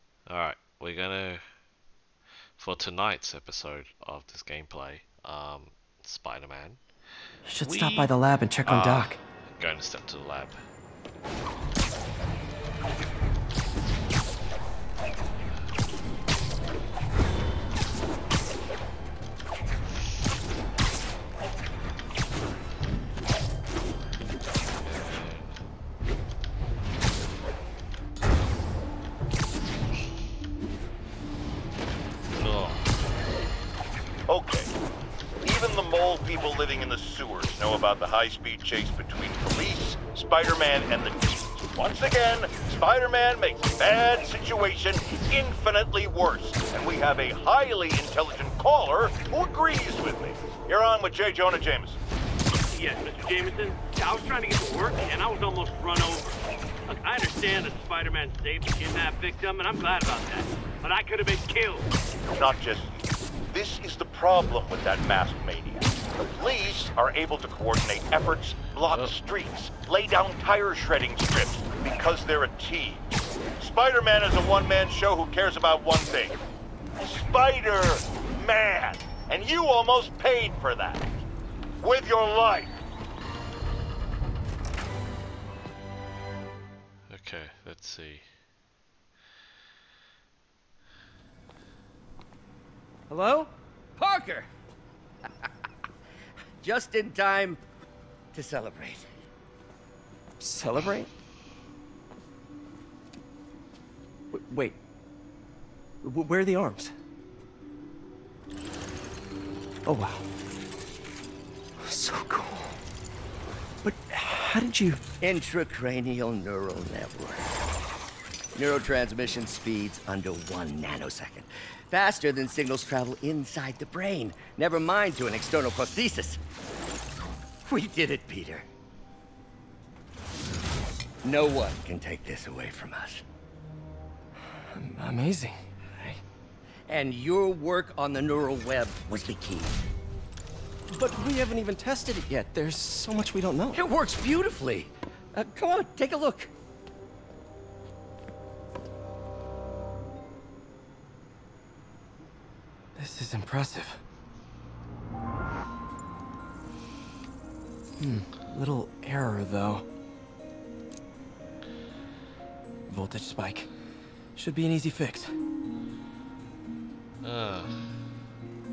Alright, we're gonna for tonight's episode of this gameplay, um, Spider-Man. Should We stop by the lab and check on Doc. Going to step to the lab. People living in the sewers know about the high-speed chase between police, Spider-Man, and the demons. Once again, Spider-Man makes a bad situation infinitely worse. And we have a highly intelligent caller who agrees with me. You're on with J. Jonah Jameson. Yes, Mr. Jameson. I was trying to get to work and I was almost run over. Look, I understand that Spider-Man saved the kidnapped victim, and I'm glad about that. But I could have been killed. Not just. This is the problem with that masked mania. The police are able to coordinate efforts, block streets, lay down tire shredding strips, because they're a team. Spider-Man is a one-man show who cares about one thing. Spider-Man! And you almost paid for that. With your life. okay, let's see. Hello? Parker! Just in time to celebrate. Celebrate? Wait. Where are the arms? Oh, wow. So cool. But how did you... Intracranial neural network. Neurotransmission speeds under one nanosecond. Faster than signals travel inside the brain. Never mind to an external prosthesis. We did it, Peter. No one can take this away from us. Amazing. And your work on the neural web was the key. But we haven't even tested it yet. There's so much we don't know. It works beautifully. Uh, come on, take a look. Impressive. Hmm, little error though. Voltage spike. Should be an easy fix. Uh,